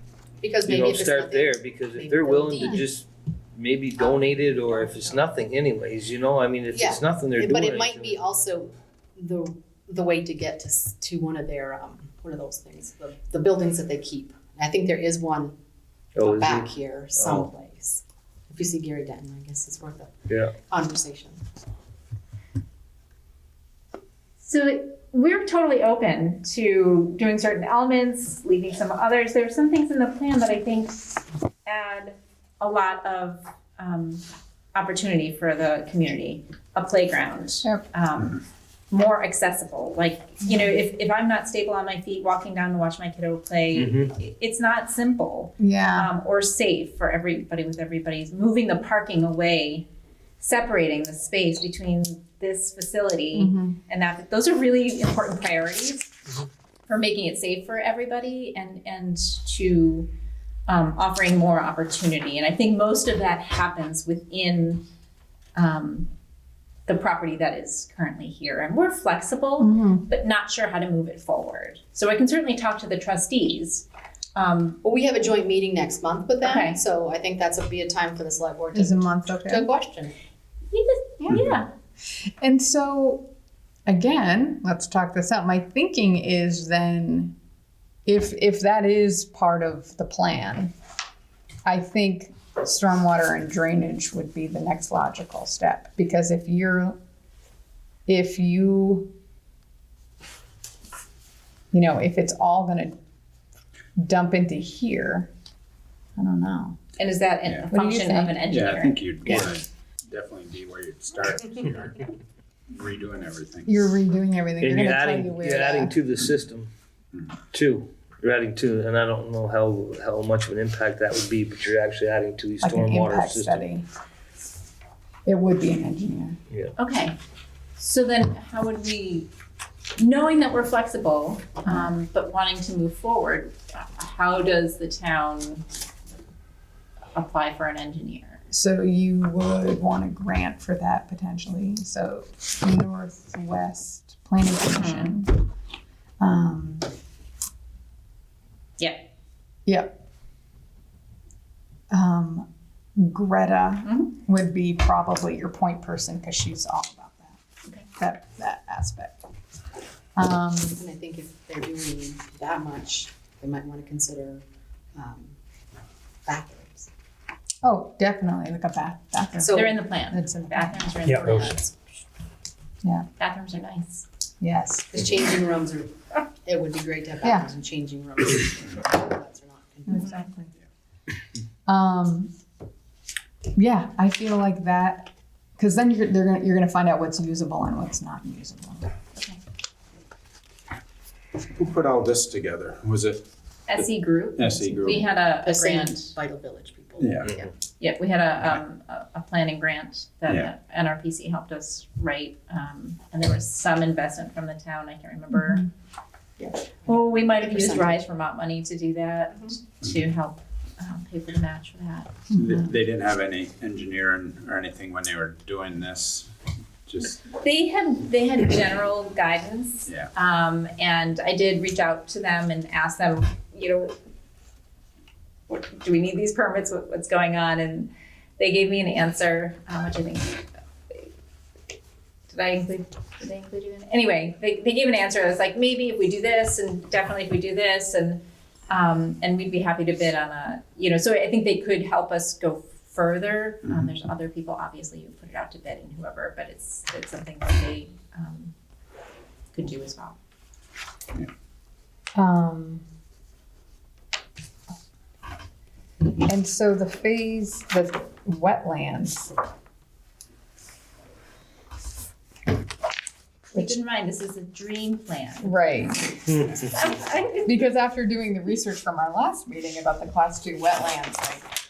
Because you maybe know, if it's start nothing, there, because maybe if they're they'll willing leave. to just maybe donate it, or if it's nothing anyways, you know, I mean, if it's nothing, they're doing it. but it might be also the, the way to get to, s- to one of their, um, one of those things, the, the buildings that they keep. I think there is one Oh, is back it? here someplace. If you see Gary Denton, I guess it's worth a Yeah. conversation. So it- we're totally open to doing certain elements, leaving some others. There are some things in the plan that I think add a lot of um, opportunity for the community. A playground, Sure. um, more accessible. Like you know, if, if I'm not stable on my feet, walking down to watch my kiddo play, Mhm. i- it's not simple Yeah, um, or safe for everybody with everybody's moving the parking away, separating the space between this facility Mhm. and that those are really important priorities for making it safe for everybody and and to um, offering more opportunity. And I think most of that happens within um, the property that is currently here. And we're flexible Mhm. but not sure how to move it forward. So I can certainly talk to the trustees. Um, Well, we have a joint meeting next month with Okay. them, so I think that's a, be a time for the select board is a to, month to okay? question. you just- yeah. And so, again, let's talk this out. My thinking is then, if if that is part of the plan, I think stormwater and drainage would be the next logical step because if you're if you you know if it's all going to dump into here i don't know And is that Yeah. a What do you function of an Yeah, I engineer? think you'd Yeah. wanna definitely be where you'd start, if you're redoing everything. you're redoing everything And They're you're gonna tell adding, you where you're to- adding to the system, too. You're adding to, and I don't know how, how much of an impact that would be, but you're actually adding to the like an stormwater impact system. study. It would be an engineer. Okay, so then how would we, knowing that we're flexible, um, but wanting to move forward, how does the town apply for an engineer? So you would want a grant for that potentially, so Northwest Planning Commission. Um, Yeah. Yep. Um, Greta Mhm. would be probably your point person, cause she's all about that, Okay. that, that aspect. Um, And I think if they're doing that much, they might wanna consider, um, bathrooms. oh, definitely, like a bath, bathroom. So- They're in the plan, That's in the back, bathrooms are in Yeah, the plan. those- Yeah. Bathrooms are nice. yes. Cause changing rooms are, it would be great to have Yeah. bathrooms and changing rooms. Toilets are not convenient. Exactly. Um, yeah, I feel like that, because then you're, they're gonna, you're gonna find out what's usable and what's not usable. Who put all this together? Was it SE E Group, SE we E Group? had a, The a same grant, Vital Village people. Yeah, yeah, we had a, um, a, a planning grant Yeah. that NRPC helped us write. Um, and there was some investment from the town, I can't remember Well, we might have used Percentage. Rise Vermont money to do that, to help um, pay for the match for that. they they didn't have any engineering or anything when they were doing this, just, They had, they had general guidance. Yeah. Um, and I did reach out to them and ask them, you know, what, do we need these permits, what, what's going on? And they gave me an answer, um, which I think, did I include, did they include you in? it? Anyway, they, they gave an answer, it was like, maybe if we do this, and definitely if we do this, and, um, and we'd be happy to bid on a, you know, so I think they could help us go further. Um, Mhm. there's other people, obviously, who put it out to bid and whoever, but it's, it's something that they, um, could do as well. Um, and so the phase, the wetlands, Keep in mind, this is a dream plan. right, because after doing the research from our last meeting about the class two wetlands, like,